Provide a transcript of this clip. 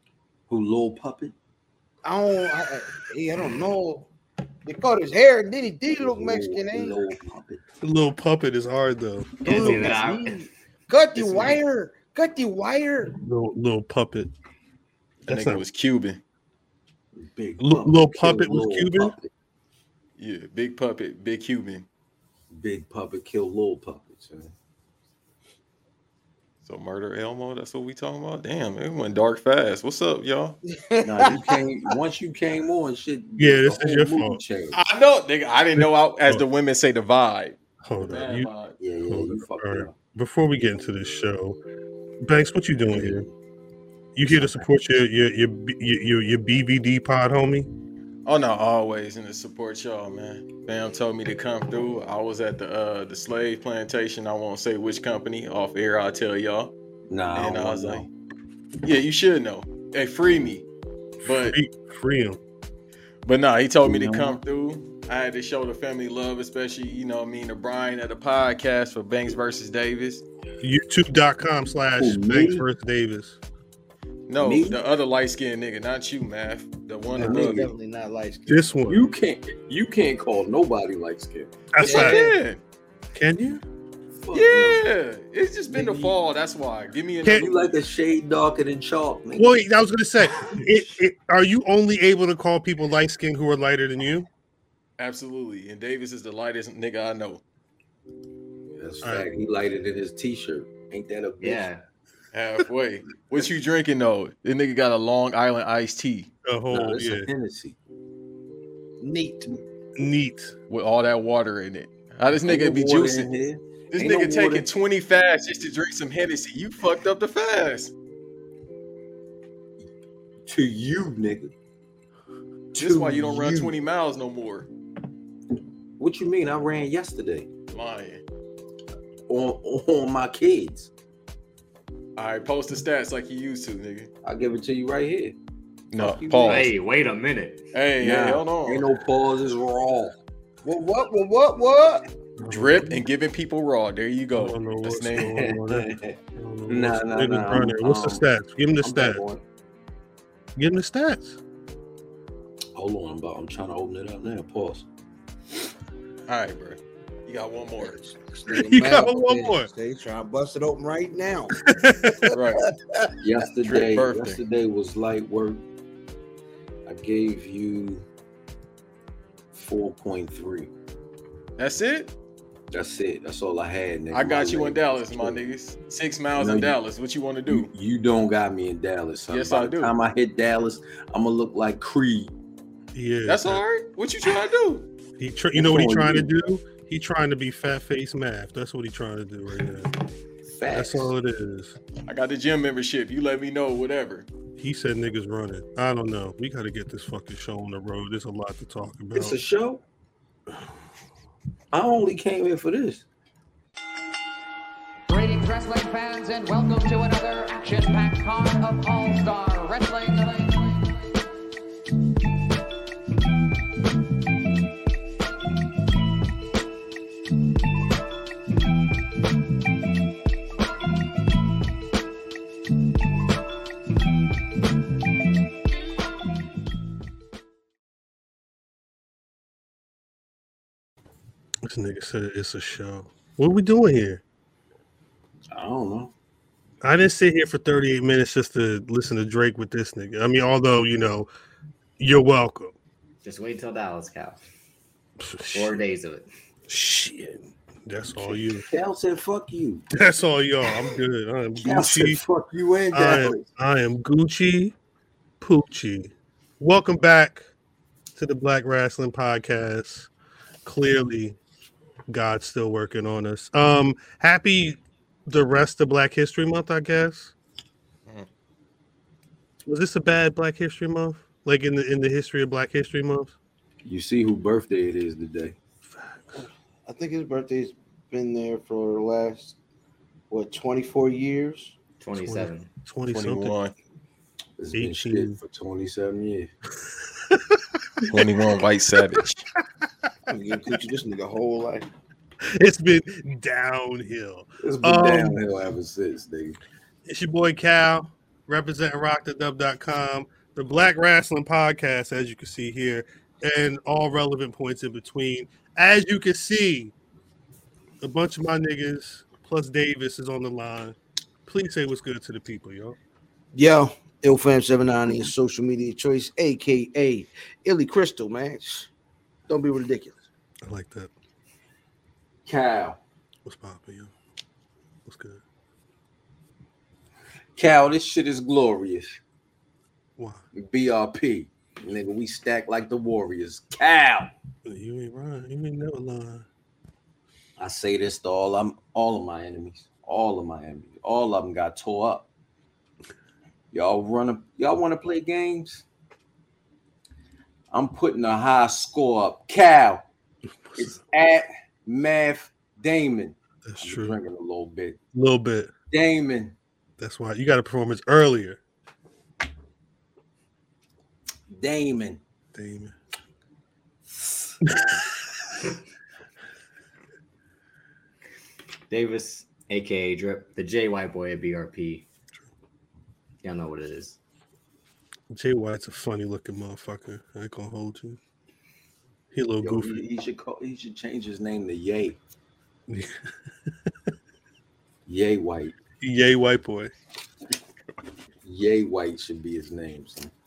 Who little puppet? I don't. I, I, hey, I don't know. They cut his hair and then he did look Lil- Mexican. Ain't Lil puppet. The little puppet is hard though. Yeah, Ooh, dude, I- it's me. cut the it's me. wire. Cut the wire. Little, little puppet. That That's nigga not- was Cuban. Big Lil- puppet. Lil killed Puppet was Lil Cuban? Puppet. Yeah, big puppet, big Cuban. Big puppet killed little puppet. son. So murder Elmo. That's what we talking about. Damn, it went dark fast. What's up, y'all? Nah, you came once you came on, shit. Yeah, the this is whole your movie fault. changed. I know, nigga. I didn't know. I, as the women say, the vibe. Hold on. Oh, You, Yeah, yeah, Hold you up, fucked alright. it up. before we get into this show, Banks, what you doing here? You here to support your your your B- your, your, your BVD pod, homie? Oh no, always in to support y'all, man. Bam told me to come through. I was at the uh the slave plantation. I won't say which company off air. I'll tell y'all. Nah, and I, was like, know. yeah, you should know. Hey, free me. But Free, free him. But no, he told me You to know come through. I had to show the family love, especially, you know, what I mean, to Brian at the podcast for Banks versus Davis. YouTube.com slash Who, me? Banks versus Davis. No, Me? the other light skinned nigga, not you, math. The one That that nigga love you. definitely not light skinned. This one. you can't you can't call nobody like skin. That's yeah, right. yeah. Can you? Fuck no. yeah. It's just been the fall. That's why. Give me another. Can't- You like a shade darker than chalk, nigga. Well, I was gonna say, it, it, are you only able to call people light skinned who are lighter than you? Absolutely. And Davis is the lightest nigga I know. That's All right. fact. He lighted in his t-shirt. Ain't that a bitch? Yeah. Halfway. what you drinking though? This nigga got a Long Island iced tea The whole Nah, it's Oh, yeah, a Hennessy. Neat. neat. with all that water in it. How this nigga Ain't be no water juicing? in here. This Ain't no nigga taking water. 20 fasts just to drink some Hennessy. You fucked up the fast. To you, nigga. This is To why you don't run you. 20 miles no more. What you mean? I ran yesterday Lying. on on my kids. All right, post the stats like you used to, nigga. I'll give it to you right here. No, Fuck you, pause. Hey, Hey, wait a minute. hey, Nah, hold on. Ain't no pauses raw. What? What? What? What? What? Oh, Drip and giving people raw. There you I go. don't know That's what's name. going on. I don't know Nah, what's- nah, niggas nah, burning. I'm- What's the um, stats? Give him the I'm back stats. on. Give him the stats. Hold on, I'm, about, I'm trying to open it up now. Pause. All right, bro. You got one more. You got one more. They trying to bust it open right now. Right. Yesterday, birthday. yesterday was light work. I gave you four point three. That's it. That's it. That's all I had. Nigga. I got you in label Dallas, was my good. niggas. Six miles No, in you- Dallas. What you want to You, do? you don't got me in Dallas. Son. Yes, By I the do. Time I hit Dallas, I'm gonna look like Creed. Yeah, That's all right. What you trying to do? He, tr- you know what he That's all trying to you do? He trying to be fat face math. That's what he trying to do right now. Facts. That's all it is. I got the gym membership. You let me know, whatever. He said niggas running. I don't know. We got to get this fucking show on the road. There's a lot to talk about. It's a show. I only came here for this. Greetings, wrestling fans, and welcome to another action-packed card of All-Star Wrestling. this nigga said it's a show. What are we doing here? I don't know. I didn't sit here for 38 minutes just to listen to Drake with this nigga. I mean, although you know, you're welcome. Just wait till Dallas, Cal. Four days of it. Shit. That's all you. Cal said, "Fuck you." That's all y'all. I'm good. I'm Cal said, Gucci. "Fuck you and I Dallas." am, I am Gucci Poochie. Welcome back to the Black Wrestling Podcast. Clearly, God's still working on us. Um, happy the rest of Black History Month, I guess. Mhm. Was this a bad Black History Month? Like in the in the history of Black History Month? You see who birthday it is today? I think his birthday's been there for the last what 24 years. 27. 20 something. 21. It's been 18. shit for 27 years. 21 White Savage. I'm gonna give Gucci this nigga whole life. it's been downhill. It's been Um, downhill ever since, nigga. It's your boy Cal, representing rockthedub.com, the Black Wrestling Podcast, as you can see here, and all relevant points in between. As you can see, a bunch of my niggas plus Davis is on the line. Please say what's good to the people, yo. Yo, IllFam790 is social media choice, aka Illy Crystal, man. Shh, Don't be ridiculous. I like that. Cal. What's poppin', yo? What's good? Cal, this shit is glorious. Why? BRP. Nigga, we stack like the Warriors. Cal. You ain't lying. You ain't never lying. I say this to all I'm all of my enemies. All of my enemies. All of them got tore up. Y'all run y'all want to play games? I'm putting a high score up. Cal. It's at Math Damon. That's I'm true. A drinking a little bit. little bit. Damon. That's why you got to perform it earlier, Damon. Damon. Davis, aka Drip, the JY boy at BRP. Y'all know what it is. Jay White's a funny looking motherfucker. I ain't gonna hold you. He a little Yo, goofy. he, he should call, he should change his name to Yay. Yay White. Yay, white boy. Yay White should be his name. Son.